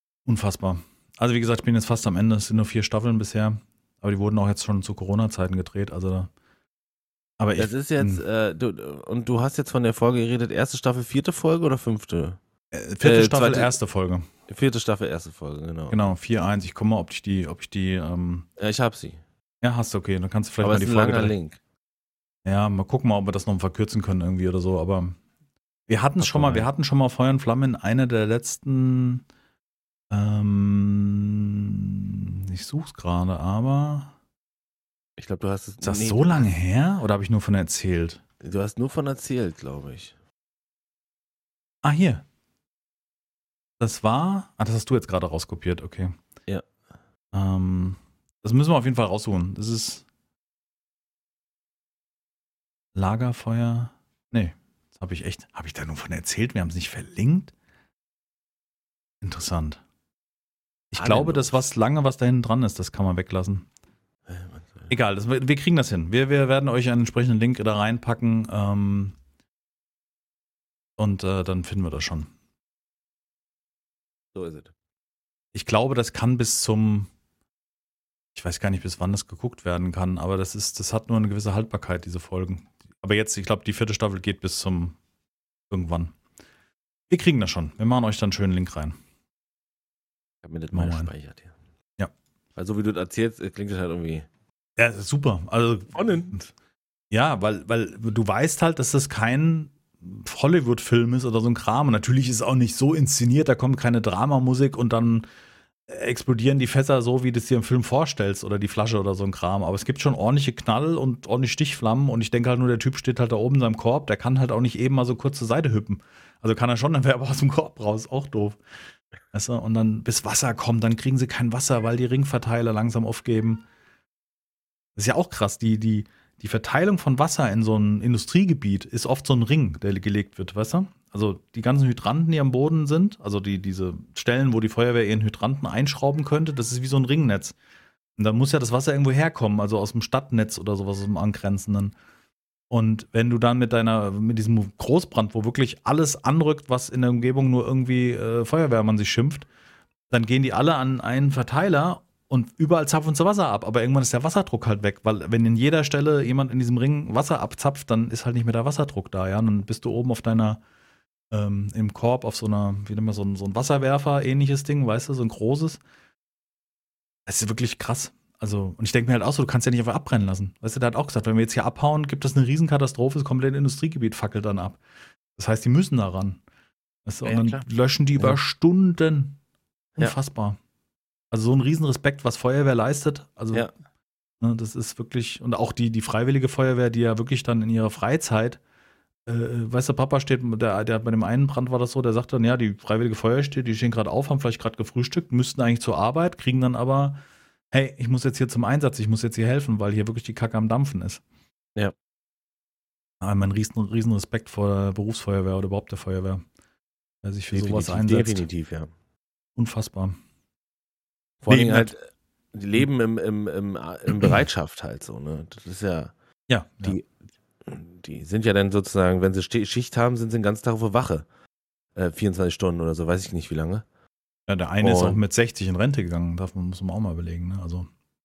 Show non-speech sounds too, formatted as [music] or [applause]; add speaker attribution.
Speaker 1: Unfassbar. Also wie gesagt, ich bin jetzt fast am Ende, es sind nur vier Staffeln bisher, aber die wurden auch jetzt schon zu Corona-Zeiten gedreht, also aber ich,
Speaker 2: das ist jetzt,
Speaker 1: hm,
Speaker 2: äh, du, und du hast jetzt von der Folge geredet, erste Staffel, vierte Folge oder fünfte?
Speaker 1: äh, vierte
Speaker 2: äh,
Speaker 1: Staffel,
Speaker 2: zweite-
Speaker 1: erste Folge.
Speaker 2: Vierte Staffel, erste Folge, genau.
Speaker 1: Genau, 4-1. Ich komme mal, ob ich die, ob ich die, ähm,
Speaker 2: Ja, ich hab sie.
Speaker 1: ja, hast du, okay, dann kannst du vielleicht
Speaker 2: aber
Speaker 1: mal die
Speaker 2: ist ein
Speaker 1: Folge.
Speaker 2: langer Link.
Speaker 1: Ja, mal gucken mal, ob wir das noch verkürzen können irgendwie oder so, aber wir hatten es schon mal, wir hatten schon mal Feuer und Flamme in einer der letzten, ähm, ich such's gerade, aber
Speaker 2: Ich glaube, du hast es.
Speaker 1: ist das
Speaker 2: nee,
Speaker 1: so lange her oder habe ich nur von erzählt?
Speaker 2: Du hast nur von erzählt, glaube ich.
Speaker 1: Ah, hier. Das war, ah, das hast du jetzt gerade rauskopiert, okay.
Speaker 2: Ja.
Speaker 1: Ähm, das müssen wir auf jeden Fall raussuchen. Das ist Lagerfeuer. Nee, das habe ich echt, habe ich da nur von erzählt? Wir haben es nicht verlinkt? Interessant. Ich glaube, das was lange, was da hinten dran ist, das kann man weglassen. Egal, das, wir kriegen das hin. Wir, wir werden euch einen entsprechenden Link da reinpacken ähm, und äh, dann finden wir das schon.
Speaker 2: So ist es.
Speaker 1: Ich glaube, das kann bis zum Ich weiß gar nicht, bis wann das geguckt werden kann, aber das ist, das hat nur eine gewisse Haltbarkeit, diese Folgen. Aber jetzt, ich glaube, die vierte Staffel geht bis zum irgendwann. Wir kriegen das schon. Wir machen euch dann einen schönen Link rein.
Speaker 2: Habe mir das mal gespeichert hier.
Speaker 1: Ja.
Speaker 2: Weil so wie du das erzählst, äh, klingt das halt irgendwie.
Speaker 1: Ja, das ist super. Also,
Speaker 2: Spannend.
Speaker 1: ja, weil, weil du weißt halt, dass das kein Hollywood-Film ist oder so ein Kram. Und natürlich ist es auch nicht so inszeniert, da kommt keine Dramamusik und dann explodieren die Fässer so, wie du es dir im Film vorstellst oder die Flasche oder so ein Kram. Aber es gibt schon ordentliche Knall und ordentlich Stichflammen und ich denke halt nur, der Typ steht halt da oben in seinem Korb, der kann halt auch nicht eben mal so kurz zur Seite hüppen. Also kann er schon, dann wäre aber aus dem Korb raus, auch doof. Weißt du? Und dann bis Wasser kommt, dann kriegen sie kein Wasser, weil die Ringverteiler langsam aufgeben. Das ist ja auch krass, die, die, die Verteilung von Wasser in so einem Industriegebiet ist oft so ein Ring, der gelegt wird, weißt du? Also die ganzen Hydranten, die am Boden sind, also die, diese Stellen, wo die Feuerwehr ihren Hydranten einschrauben könnte, das ist wie so ein Ringnetz. Und da muss ja das Wasser irgendwo herkommen, also aus dem Stadtnetz oder sowas, aus dem angrenzenden. Und wenn du dann mit deiner, mit diesem Großbrand, wo wirklich alles anrückt, was in der Umgebung nur irgendwie äh, Feuerwehrmann sich schimpft, dann gehen die alle an einen Verteiler und überall zapfen sie Wasser ab. Aber irgendwann ist der Wasserdruck halt weg, weil wenn in jeder Stelle jemand in diesem Ring Wasser abzapft, dann ist halt nicht mehr der Wasserdruck da, ja. Und dann bist du oben auf deiner, ähm, im Korb auf so einer, wie nennt man so ein, so ein Wasserwerfer, ähnliches Ding, weißt du, so ein großes. Das ist wirklich krass. Also, und ich denke mir halt auch so, du kannst ja nicht einfach abbrennen lassen. Weißt du, der hat auch gesagt, wenn wir jetzt hier abhauen, gibt es eine Riesenkatastrophe, das komplette Industriegebiet fackelt dann ab. Das heißt, die müssen da ran. Weißt du,
Speaker 2: Ja,
Speaker 1: und dann
Speaker 2: klar.
Speaker 1: löschen die über
Speaker 2: Ja.
Speaker 1: Stunden.
Speaker 2: Ja.
Speaker 1: Unfassbar. Also so ein Riesenrespekt, was Feuerwehr leistet. Also,
Speaker 2: Ja.
Speaker 1: ne, das ist wirklich, und auch die, die freiwillige Feuerwehr, die ja wirklich dann in ihrer Freizeit, äh, weißt du, Papa steht, der, der bei dem einen Brand war das so, der sagt dann, ja, die freiwillige Feuerwehr steht, die stehen gerade auf, haben vielleicht gerade gefrühstückt, müssten eigentlich zur Arbeit, kriegen dann aber, hey, ich muss jetzt hier zum Einsatz, ich muss jetzt hier helfen, weil hier wirklich die Kacke am Dampfen ist.
Speaker 2: Ja.
Speaker 1: Aber mein riesen, riesen Respekt vor der Berufsfeuerwehr oder überhaupt der Feuerwehr. Wer sich für sowas
Speaker 2: Definitiv,
Speaker 1: einsetzt.
Speaker 2: definitiv, ja.
Speaker 1: Unfassbar.
Speaker 2: Vor allem halt, die leben im, im, im, im [clears throat] Bereitschaft halt so, ne? Das ist ja,
Speaker 1: Ja,
Speaker 2: die, die sind ja dann sozusagen, wenn sie Schicht haben, sind sie den ganzen Tag auf der Wache. Äh, 24 Stunden oder so, weiß ich nicht wie lange.
Speaker 1: Ja, der eine ist auch mit 60 in Rente gegangen, darf man, muss man auch mal überlegen. Ne? Also,